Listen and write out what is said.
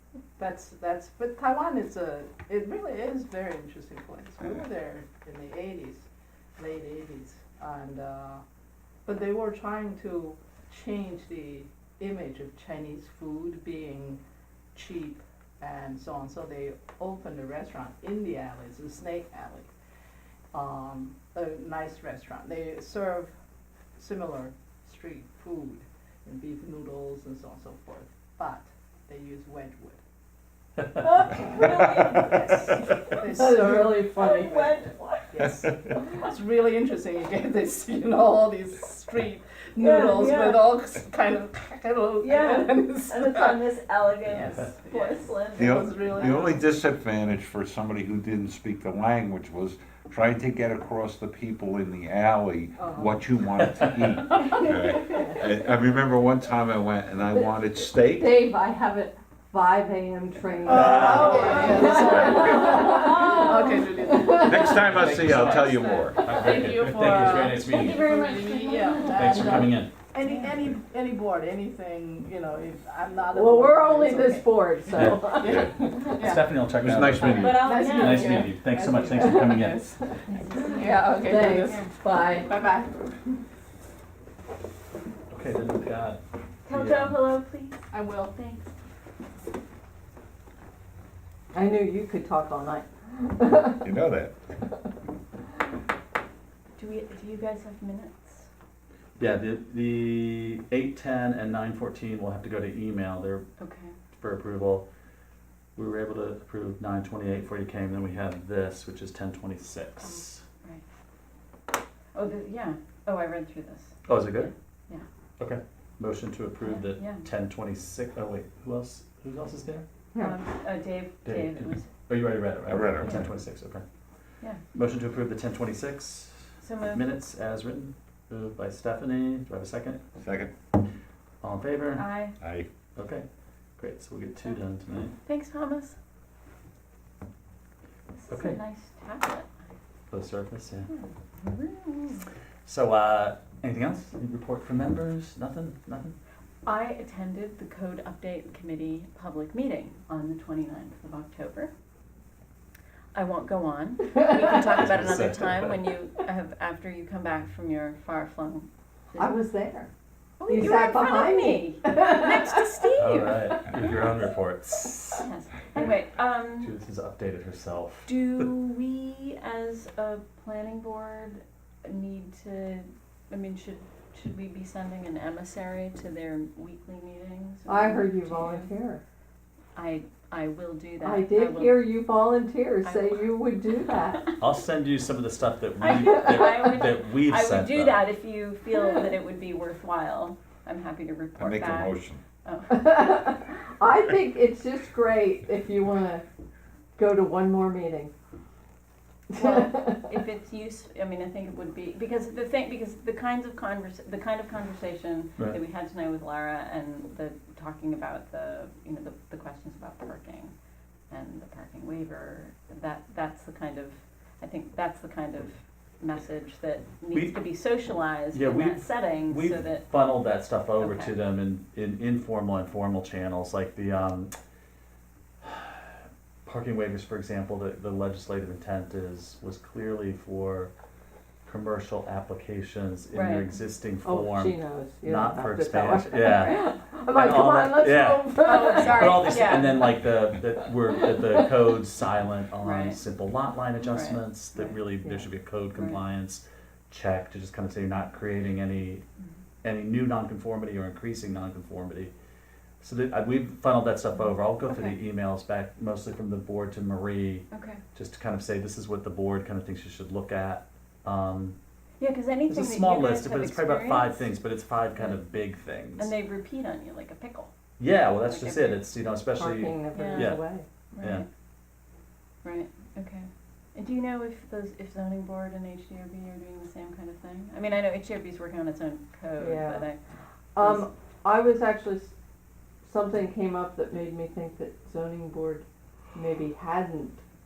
That's, that's, but Taiwan is a, it really is very interesting place. We were there in the eighties, late eighties, and, uh, but they were trying to change the image of Chinese food being cheap and so on. So they opened a restaurant in the alleys, the Snake Alley. Um, a nice restaurant. They serve similar street food and beef noodles and so on and so forth, but they use Wedgwood. They That is serve- really funny. Yes, it's really interesting. You get this, you know, all these street noodles Yeah, yeah. with all s- kind of kettle. Yeah, and it's- And it's on this elegant Yes, yes. porcelain. The, o- was really the only nice. disadvantage for somebody who didn't speak the language was trying to get across the people in the alley Oh. what you wanted to eat. okay? I, I remember one time I went and I wanted steak. Dave, I have a five AM train. Oh, okay, Oh. yeah, sorry. Okay, Julie. Next time I see you, I'll tell you more. Thank you for, Thank you, it's uh, very nice meeting you. very much. Yeah. Thanks for and, uh, coming in. Any, any, any board, anything, you know, if I'm not. a Well, we're board, only it's this okay. board, so. Yeah. Yeah. Stephanie will check It it was out. nice meeting you. But I'll, Nice yeah. Nice meeting you. Thanks so much. Thanks for coming in. Yes. Yeah, okay. do this. Thanks, bye. Bye-bye. Okay, then oh, we've got. Tell the, Joe um, hello, please. I will. Oh, Thanks. I knew you could talk all night. You know that. Do we, do you guys have minutes? Yeah, the, the eight, ten, and nine, fourteen will have to go to email. They're Okay. for approval. We were able to approve nine twenty-eight before you came, then we have this, which is ten twenty-six. Oh, the, yeah. Oh, I read through this. Oh, is it good? Yeah. Okay. Motion to approve the Yeah. ten twenty-six, oh wait, who else, who else is there? Yeah. Um, uh, Dave, Dave Dave, it did. was, Oh, you already read it, right? I read it. Ten twenty-six, okay. Yeah. Motion to approve the ten twenty-six so moved. minutes as written, moved by Stephanie. Do I have a second? Second. All in favor? Aye. I Okay, great, so we'll get two done tonight. Thanks, Thomas. This is a Okay. nice tablet. For the surface, yeah. Ooh. So, uh, anything else? Any report from members? Nothing? Nothing? I attended the Code Update Committee public meeting on the 29th of October. I won't go on. We can talk about it another time when you have, after you come back from your far-flung. I was there. Oh, You you were sat in front behind of me, next to All Steve. right, with your own reports. Yes. Anyway, um, Judith has updated herself. do we as a planning board need to, I mean, should, should we be sending an emissary to their weekly meetings? I heard you Do volunteer. I, I will do that. I did will- hear you volunteer I say will. you would do that. I'll send you some of the stuff that we I- I that, would- that we've I would sent do them. that if you feel that it would be worthwhile. I'm happy to I report make a back. motion. I think it's just great if you wanna go to one more meeting. Well, if it's use, I mean, I think it would be because the thing, because the kinds of convers, the kind of conversation Right. that we had tonight with Lara and the talking about the, you know, the, the questions about parking and the parking waiver. That that's the kind of, I think that's the kind of message that needs We- to be socialized Yeah, in we- that setting we so that funneled that stuff over Okay. to them in, in informal and formal channels like the um, parking waivers for example the, the legislative intent is was clearly for commercial applications in their Right. existing Oh, she form knows. You don't not have for to tell her. expansion yeah I'm like, And all come on, that- let's yeah. go. Oh, sorry. but all these Yeah. and then like the that we're that the code's silent on Right. simple lot line adjustments that Right. really Yeah. there should be a code Right. compliance check to just kind of say you're not creating any Mm-hmm. any new nonconformity or increasing nonconformity. So that, uh, we've funneled that stuff over. I'll go through the emails back mostly from the board to Marie, Okay. just to kind of say this is what the board kind of thinks you should look at. Um, Yeah, because anything it's a that small you guys list, have but it's probably about five experienced, Mm-hmm. things, but it's five kind of big things. And they repeat on you like a pickle. yeah, well, that's like just it. every- It's you know especially Parking never Yeah. goes Yeah. away. Right. Yeah. Right. Okay. And do you know if those if zoning board and HDRB are doing the same kind of thing? I mean, I know HDRB is working on its own code, Yeah. but I Um, I was actually, s- something came up that made me think that zoning board maybe hadn't